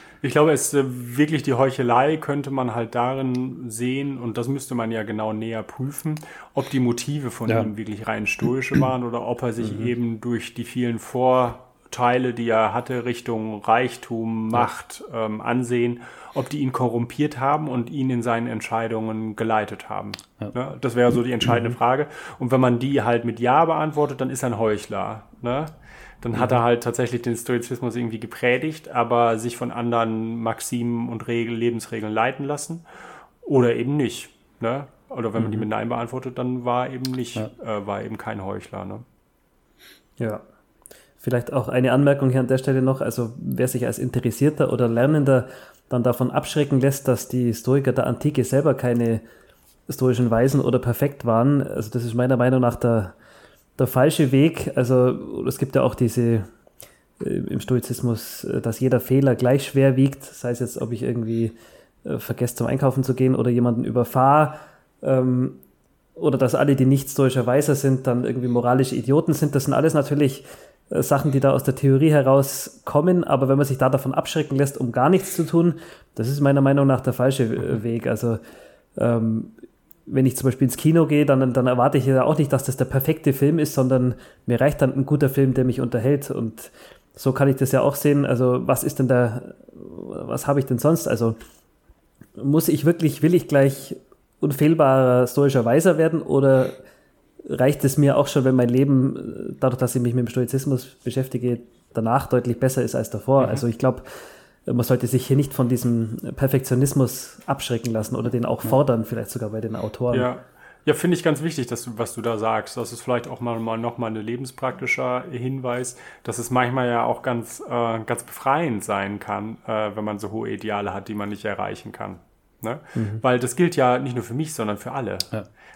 ich glaube, es äh, wirklich die Heuchelei könnte man halt darin sehen, und das müsste man ja genau näher prüfen, ob die Motive von ja. ihm wirklich rein stoische waren oder ob er sich mhm. eben durch die vielen Vorteile, die er hatte, Richtung Reichtum, Macht, ja. ähm, Ansehen, ob die ihn korrumpiert haben und ihn in seinen Entscheidungen geleitet haben. Ja. Ne? Das wäre so die entscheidende mhm. Frage. Und wenn man die halt mit Ja beantwortet, dann ist er ein Heuchler. Ne? Dann mhm. hat er halt tatsächlich den Stoizismus irgendwie gepredigt, aber sich von anderen Maximen und Regeln, Lebensregeln leiten lassen. Oder eben nicht. Ne? Oder wenn man die mhm. mit Nein beantwortet, dann war eben nicht, ja. äh, war eben kein Heuchler. Ne? Ja. Vielleicht auch eine Anmerkung hier an der Stelle noch. Also wer sich als Interessierter oder Lernender dann davon abschrecken lässt, dass die Stoiker der Antike selber keine stoischen Weisen oder perfekt waren. Also das ist meiner Meinung nach der, der falsche Weg. Also es gibt ja auch diese äh, im Stoizismus, äh, dass jeder Fehler gleich schwer wiegt, sei es jetzt, ob ich irgendwie äh, vergesse zum Einkaufen zu gehen oder jemanden überfahre ähm, oder dass alle, die nicht stoischer Weiser sind, dann irgendwie moralische Idioten sind. Das sind alles natürlich Sachen, die da aus der Theorie herauskommen, aber wenn man sich da davon abschrecken lässt, um gar nichts zu tun, das ist meiner Meinung nach der falsche äh, Weg. Also ähm, wenn ich zum Beispiel ins Kino gehe, dann, dann erwarte ich ja auch nicht, dass das der perfekte Film ist, sondern mir reicht dann ein guter Film, der mich unterhält. Und so kann ich das ja auch sehen. Also was ist denn da, was habe ich denn sonst? Also muss ich wirklich, will ich gleich unfehlbarer stoischer Weiser werden oder reicht es mir auch schon, wenn mein Leben, äh, dadurch, dass ich mich mit dem Stoizismus beschäftige, danach deutlich besser ist als davor. Mhm. Also ich glaube, man sollte sich hier nicht von diesem Perfektionismus abschrecken lassen oder den auch fordern, vielleicht sogar bei den Autoren. Ja. Ja, finde ich ganz wichtig, dass du, was du da sagst. Das ist vielleicht auch mal, mal nochmal ein lebenspraktischer Hinweis, dass es manchmal ja auch ganz, äh, ganz befreiend sein kann, äh, wenn man so hohe Ideale hat, die man nicht erreichen kann. Ne? Mhm. Weil das gilt ja nicht nur für mich, sondern für alle. Ja.